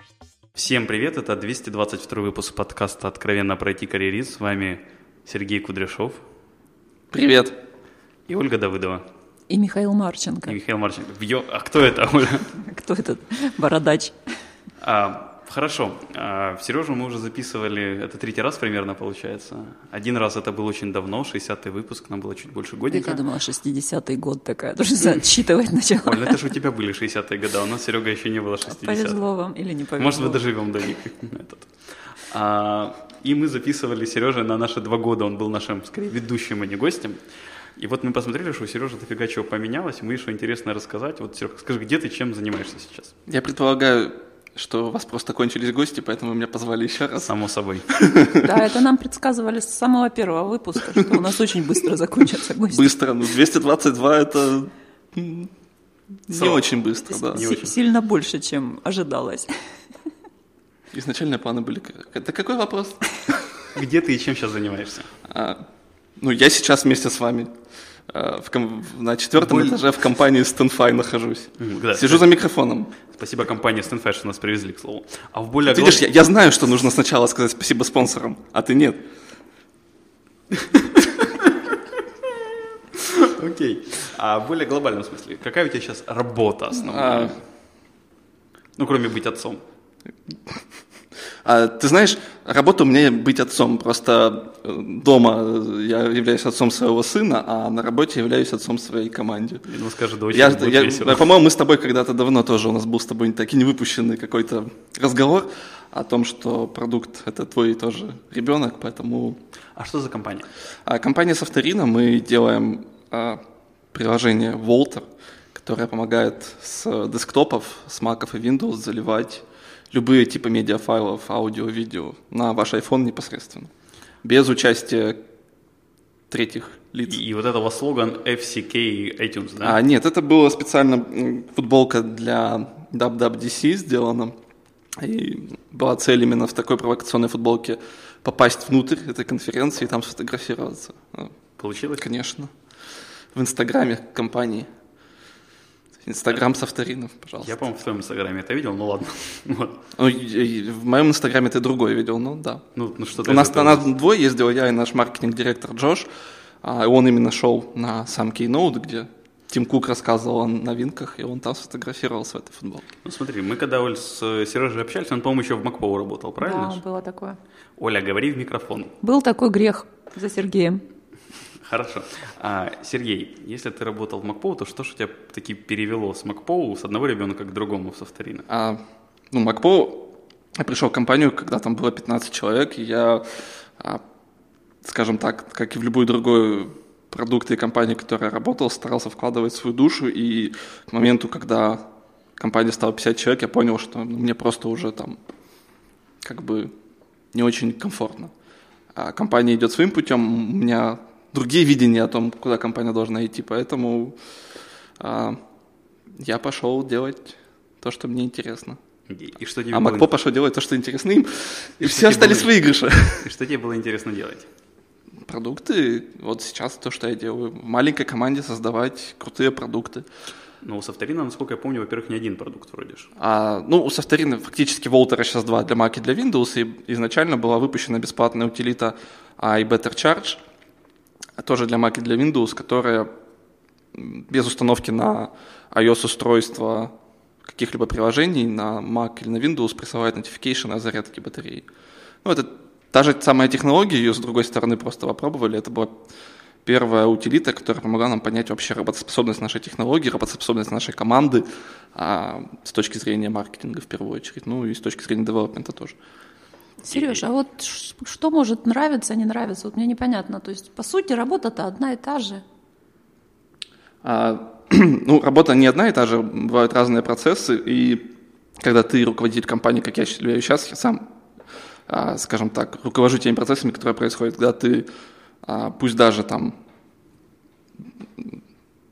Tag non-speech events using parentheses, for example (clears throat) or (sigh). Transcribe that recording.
Всем привет, это 222 выпуск подкаста «Откровенно про IT-карьеризм». С вами Сергей Кудряшов. Привет. И Ольга Давыдова. И Михаил Марченко. И Михаил Марченко. Йо, а кто это, Оля? Кто этот бородач? А, хорошо. А, Сережу мы уже записывали, это третий раз примерно получается. Один раз это был очень давно, 60-й выпуск, нам было чуть больше годика. Я думала, 60-й год такая, тоже отсчитывать начала. Оля, это же у тебя были 60-е годы, а у нас, Серега, еще не было 60 Повезло вам или не повезло? Может, вы доживем до них. Этот. А, и мы записывали Сережа на наши два года, он был нашим, скорее, ведущим, а не гостем. И вот мы посмотрели, что у Сережи дофига чего поменялось, мы что интересно рассказать. Вот, Серега, скажи, где ты, чем занимаешься сейчас? Я предполагаю, что у вас просто кончились гости, поэтому меня позвали еще раз. Само собой. (laughs) Да, это нам предсказывали с самого первого выпуска, что у нас очень быстро закончатся гости. Быстро, ну 222 это не очень быстро, да. Сильно больше, чем ожидалось. Изначальные планы были... Это какой вопрос? Где ты и чем сейчас занимаешься? А, ну, я сейчас вместе с вами в ком... на четвертом Боль... этаже в компании Stanfy нахожусь. Да, Сижу за микрофоном. Спасибо компании Stanfy, что нас привезли, к слову. А в более... Ты видишь, я, я знаю, что нужно сначала сказать спасибо спонсорам, а ты нет. (laughs) Окей. А в более глобальном смысле, какая у тебя сейчас работа основная? А... Ну, кроме быть отцом. А, ты знаешь, работа у меня быть отцом. Просто э, дома я являюсь отцом своего сына, а на работе являюсь отцом своей команде. Ну, скажи, дочь, я, я, я, По-моему, мы с тобой когда-то давно тоже, у нас был с тобой таки не выпущенный какой-то разговор о том, что продукт – это твой тоже ребенок, поэтому… А что за компания? А, компания Софторина, мы делаем а, приложение Volter, которое помогает с десктопов, с маков и Windows заливать любые типы медиафайлов, аудио, видео на ваш iPhone непосредственно, без участия третьих лиц. И, и вот этого слоган FCK iTunes, да? А, нет, это была специально футболка для WWDC сделана. И была цель именно в такой провокационной футболке попасть внутрь этой конференции и там сфотографироваться. Получилось? Конечно. В инстаграме компании. Инстаграм с авторинов, пожалуйста. Я, по-моему, в твоем инстаграме это видел, ну ладно. (laughs) вот. ну, в моем инстаграме ты другой видел, ну да. Ну, ну что У нас, у нас двое ездил, я и наш маркетинг-директор Джош. А он именно шел на сам Keynote, где Тим Кук рассказывал о новинках, и он там сфотографировался в этой футболке. Ну смотри, мы когда Оль с Сережей общались, он, по-моему, еще в Макпоу работал, правильно? Да, было такое. Оля, говори в микрофон. Был такой грех за Сергеем. Хорошо. А, Сергей, если ты работал в Макпоу, то что же тебя таки перевело с Макпоу, с одного ребенка к другому в Софторина? А, ну, Макпоу, я пришел в компанию, когда там было 15 человек, и я, а, скажем так, как и в любую другую продукт и компанию, в которой я работал, старался вкладывать свою душу, и к моменту, когда компания стала 50 человек, я понял, что мне просто уже там как бы не очень комфортно. А компания идет своим путем, у меня другие видения о том, куда компания должна идти. Поэтому а, я пошел делать то, что мне интересно. И что тебе а Макпо пошел делать то, что интересно им, и, и все остались было... выигрыши. И что тебе было интересно делать? Продукты, вот сейчас то, что я делаю. В маленькой команде создавать крутые продукты. Но у Софторина, насколько я помню, во-первых, не один продукт вроде же. А, ну, у Софторина фактически Волтера сейчас два для Mac и для Windows, и изначально была выпущена бесплатная утилита iBetter Charge – тоже для Mac и для Windows, которая без установки на iOS-устройство каких-либо приложений на Mac или на Windows присылает notification о зарядке батареи. Ну, это та же самая технология, ее с другой стороны просто попробовали. Это была первая утилита, которая помогла нам понять вообще работоспособность нашей технологии, работоспособность нашей команды а, с точки зрения маркетинга в первую очередь, ну и с точки зрения девелопмента тоже. Сереж, а вот что может нравиться, не нравиться? Вот мне непонятно. То есть, по сути, работа-то одна и та же. А, (clears throat) ну, работа не одна и та же, бывают разные процессы, и когда ты руководитель компании, как я являюсь сейчас, я сам, а, скажем так, руковожу теми процессами, которые происходят, когда ты, а, пусть даже там